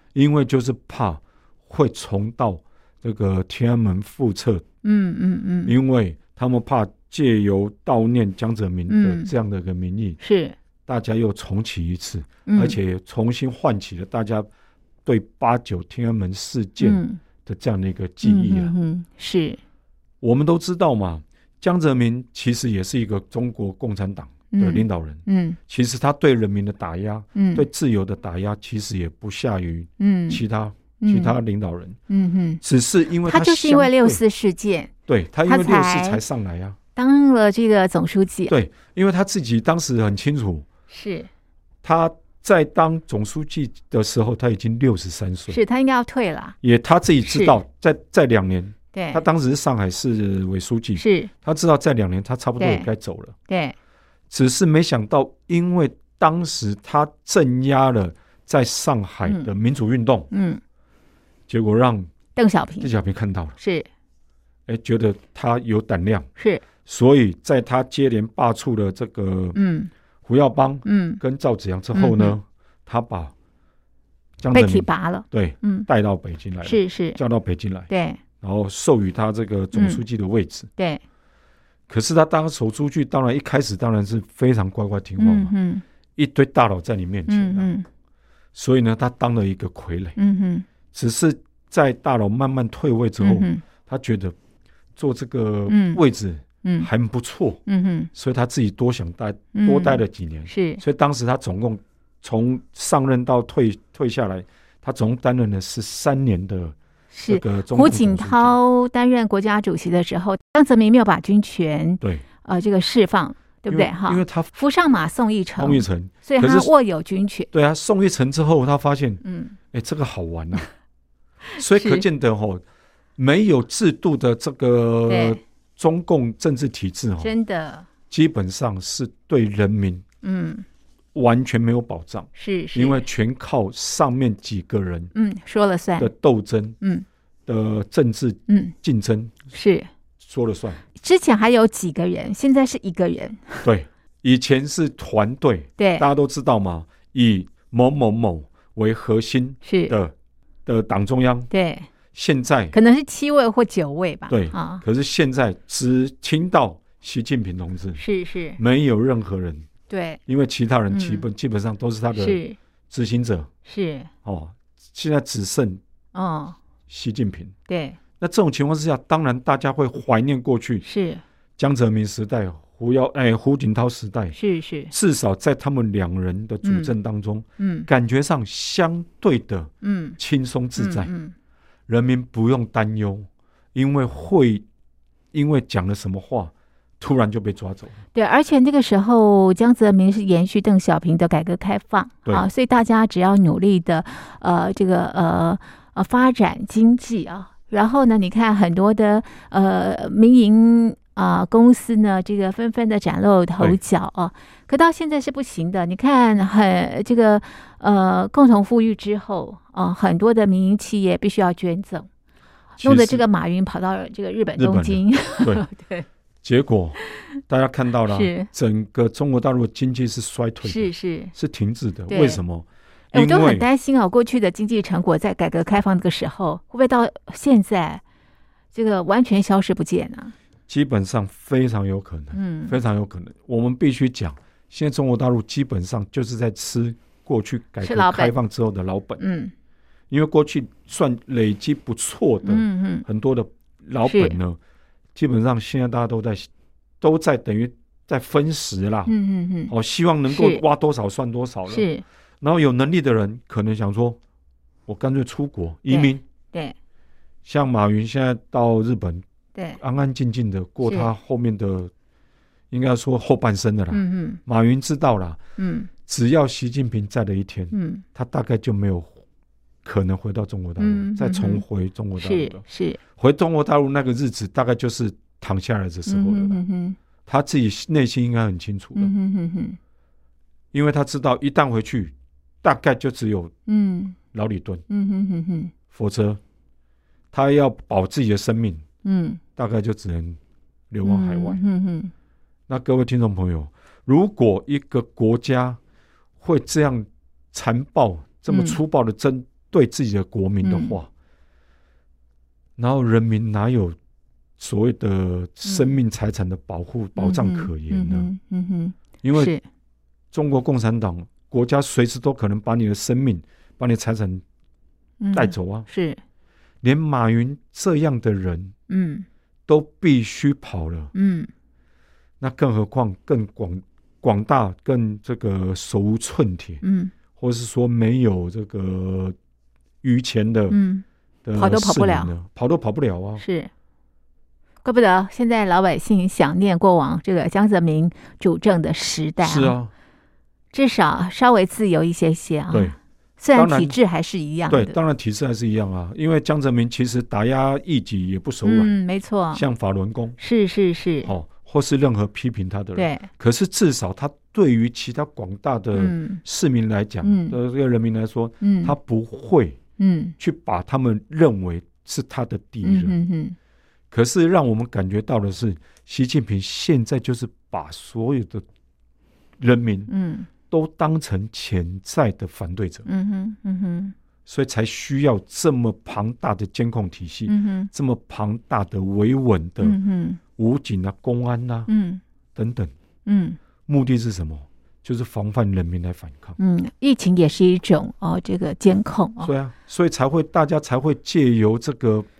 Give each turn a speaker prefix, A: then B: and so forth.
A: 因为就是怕会重蹈这个天安门复测，
B: 嗯嗯嗯，
A: 因为他们怕借由悼念江泽民的
B: 嗯
A: 这样的一个名义，
B: 是，
A: 大家又重启一次，
B: 嗯
A: 而且重新唤起了大家对八九天安门事件
B: 嗯
A: 的这样的一个记忆啊。
B: 嗯嗯嗯是，
A: 我们都知道嘛，江泽民其实也是一个中国共产党的领导人，
B: 嗯
A: 其实他对人民的打压、
B: 嗯，
A: 对自由的打压，其实也不下于
B: 嗯，
A: 其他、
B: 嗯
A: 其他领导人，
B: 嗯哼，
A: 只是因为
B: 他就是因为
A: 相
B: 六
A: 对，
B: 四事件
A: 对他因
B: 他
A: 为六四
B: 才
A: 才上来啊，
B: 当了这个总书记，
A: 对，因为他自己当时很清楚，
B: 是
A: 他在当总书记的时候，他已经六十三岁，
B: 是，他应该要退了，
A: 也他自己知道，在在两年，
B: 对
A: 他，当时是上海市委书记，
B: 哎是，
A: 他知道在两年他差不多也
B: 对
A: 该走了，
B: 对，
A: 只是没想到，因为当时他镇压了在上海的民主运动，
B: 嗯，
A: 结果让
B: 邓小平
A: 邓小平看到了，
B: 是嗯
A: 哎，觉得他有胆量，
B: 是，
A: 所以在他接连罢黜了这个
B: 嗯
A: 胡耀邦
B: 嗯，
A: 跟赵紫阳之后
B: 嗯
A: 呢，他把江
B: 被
A: 泽
B: 提
A: 民
B: 拔了，
A: 对
B: 嗯，
A: 带到北京来了，
B: 是是，
A: 叫到北京来，
B: 对
A: 然后授予他这个总书记的位置。
B: 对，
A: 可是他当总书记，当然一开始当然是非常乖乖听话
B: 嗯
A: 嘛，
B: 哼，
A: 一堆大佬在你面前、啊，
B: 嗯嗯
A: 所以呢，他当了一个傀儡。
B: 嗯哼，
A: 只是在大佬慢慢退位之后，
B: 嗯哼，
A: 他觉得做这个
B: 嗯
A: 位置
B: 嗯
A: 还不错，
B: 嗯哼
A: 所以他自己多想待
B: 嗯，
A: 多待了几年。
B: 是，
A: 所以当时他总共从上任到退退下来，他总共担任了十三年的这
B: 是
A: 个中
B: 胡
A: 共总
B: 锦
A: 书记。
B: 涛担任国家主席的时候，江泽民没有把军权
A: 对
B: 呃这个释放，对不对
A: 因为
B: 哈
A: 因？为他
B: 扶上马送一程
A: 宋，一成，
B: 所以
A: 可
B: 他
A: 是
B: 握有军权。
A: 对啊，宋一成之后，他发现
B: 嗯，
A: 哎，这个好玩 呐、所以
B: 是
A: 可见得吼、没有制度的这个
B: 对
A: 中共政治体制吼、
B: 真的，
A: 基本上是对人民
B: 嗯，
A: 完全没有保障，
B: 是是，
A: 因为全靠上面几个人
B: 嗯说了算
A: 的，斗争
B: 嗯
A: 的政治
B: 嗯
A: 竞争
B: 是。
A: 说了 算。
B: 之前还有几个人，现在是一个人，
A: 对，以前是团队，
B: 对
A: 大，家都知道嘛，以某某某为核心
B: 是，
A: 的的党中央，
B: 对，
A: 现在
B: 可能是七位或九位吧，
A: 对
B: 啊，
A: 可是现在只听到习近平同志，
B: 是是，
A: 没有任何人，
B: 对，
A: 因为其他人
B: 嗯
A: 基本、基本上都是他的
B: 是
A: 执行者
B: 是，
A: 哦，现在只剩
B: 哦，
A: 习近平。
B: 对，
A: 那这种情况之下，当然大家会怀念过去
B: 是
A: 江泽民时代、胡耀哎胡锦涛时代，
B: 是是，
A: 至少在他们两人的主政当中，
B: 嗯
A: 感觉上相对的
B: 嗯，
A: 轻松自在，
B: 嗯，
A: 人民不用担忧，因为会因为讲了什么话，突然就被抓走了。
B: 嗯对，而且那个时候江泽民是延续邓小平的改革开放
A: 对
B: 啊，所以大家只要努力的呃这个呃呃发展经济啊，然后呢，你看很多的呃民营。啊、公司呢，这个纷纷的崭露头
A: 对
B: 角啊，可到现在是不行的。你看很，这个呃，共同富裕之后啊、很多的民营企业必须要捐赠，弄得
A: 其
B: 这
A: 实
B: 个马云跑到这个日本
A: 日本
B: 东
A: 人
B: 京，
A: 对
B: 对，
A: 结果，大家看到了
B: 是
A: 啊，整个中国大陆的经济是衰退
B: 是
A: 的，
B: 是。
A: 是停滞的。
B: 对
A: 为什么？
B: 哎我都
A: 因
B: 很
A: 为
B: 担心哦，过去的经济成果在改革开放那个时候，会不会到现在这个完全消失不见呢、
A: 基本上非常有可能，
B: 嗯，
A: 非常有可能，我们必须讲，现在中国大陆基本上就是在吃过去改
B: 吃
A: 革
B: 老本
A: 开放之后的老本，
B: 嗯
A: 因为过去算累积不错的
B: 嗯嗯，
A: 很多的老本呢，基本上现在大家都在都在等于在分食啦。
B: 嗯嗯
A: 哦，希望能够
B: 是
A: 挖多少算多少
B: 嗯，
A: 了。
B: 是
A: 然后有能力的人可能想说，我干脆出国移民，
B: 对
A: 像马云现在到日本，
B: 对，
A: 安安静静的过
B: 是
A: 他后面的，应该说后半生的啦。
B: 嗯
A: 马云知道啦，
B: 嗯嗯
A: 只要习近平在的一天，
B: 嗯，
A: 他大概就没有可能回到中国大陆，
B: 嗯
A: 再重
B: 嗯
A: 回中国大陆
B: 是
A: 的。
B: 是，
A: 回中国大陆那个日子，大概就是躺下来的时
B: 嗯
A: 候了啦。
B: 哼哼哼，
A: 他自己内心应该很清楚的，
B: 嗯哼哼哼，
A: 因为他知道一旦回去，大概就只有
B: 嗯
A: 老李蹲，
B: 嗯哼哼哼，
A: 否则他要保自己的生命，
B: 嗯，
A: 大概就只能流亡海外。
B: 嗯哼哼，
A: 那各位听众朋友，如果一个国家会这样残暴、这么
B: 嗯
A: 粗暴的针对自己的国民的话，然后人民哪有所谓的生命财产的保护、保障可言呢？
B: 嗯哼，嗯哼，
A: 因为
B: 是
A: 中国共产党国家随时都可能把你的生命、把你的财产带，走啊！
B: 嗯是
A: 连马云这样的人
B: 嗯
A: 都必须跑了，
B: 嗯
A: 那更何况更广广大、更这个手无寸铁，
B: 嗯
A: 或是说没有这个余钱的，
B: 嗯，
A: 的
B: 跑都跑不了
A: 市民呢，跑都跑不了啊！
B: 是。怪不得现在老百姓想念过往这个江泽民主政的时代、
A: 是，啊，
B: 至少稍微自由一些些啊。
A: 对，
B: 虽然
A: 当然
B: 体制还是一样的，
A: 对，当然体制还是一样啊，因为江泽民其实打压异己也不手软，
B: 嗯，没错，
A: 像法轮功
B: 是是是，
A: 哦，或是任何批评他的人，
B: 对，
A: 可是至少他对于其他广大的
B: 嗯
A: 市民来讲，
B: 嗯
A: 呃，这个人民来说，
B: 嗯，
A: 呃他不会
B: 嗯
A: 去把他们认为是他的敌
B: 嗯
A: 人。
B: 嗯嗯，
A: 可是让我们感觉到的是，习近平现在就是把所有的人民
B: 嗯
A: 都当成潜在的反对者，
B: 嗯哼嗯哼
A: 所以才需要这么庞大的监控体系，
B: 嗯哼
A: 这么庞大的维稳的
B: 嗯哼
A: 武警啊、公安啊
B: 嗯
A: 等等，
B: 嗯
A: 目的是什么？就是防范人民来反抗。
B: 嗯，疫情也是一种哦，这个监控哦，
A: 对啊，所以才会大家才会借由这个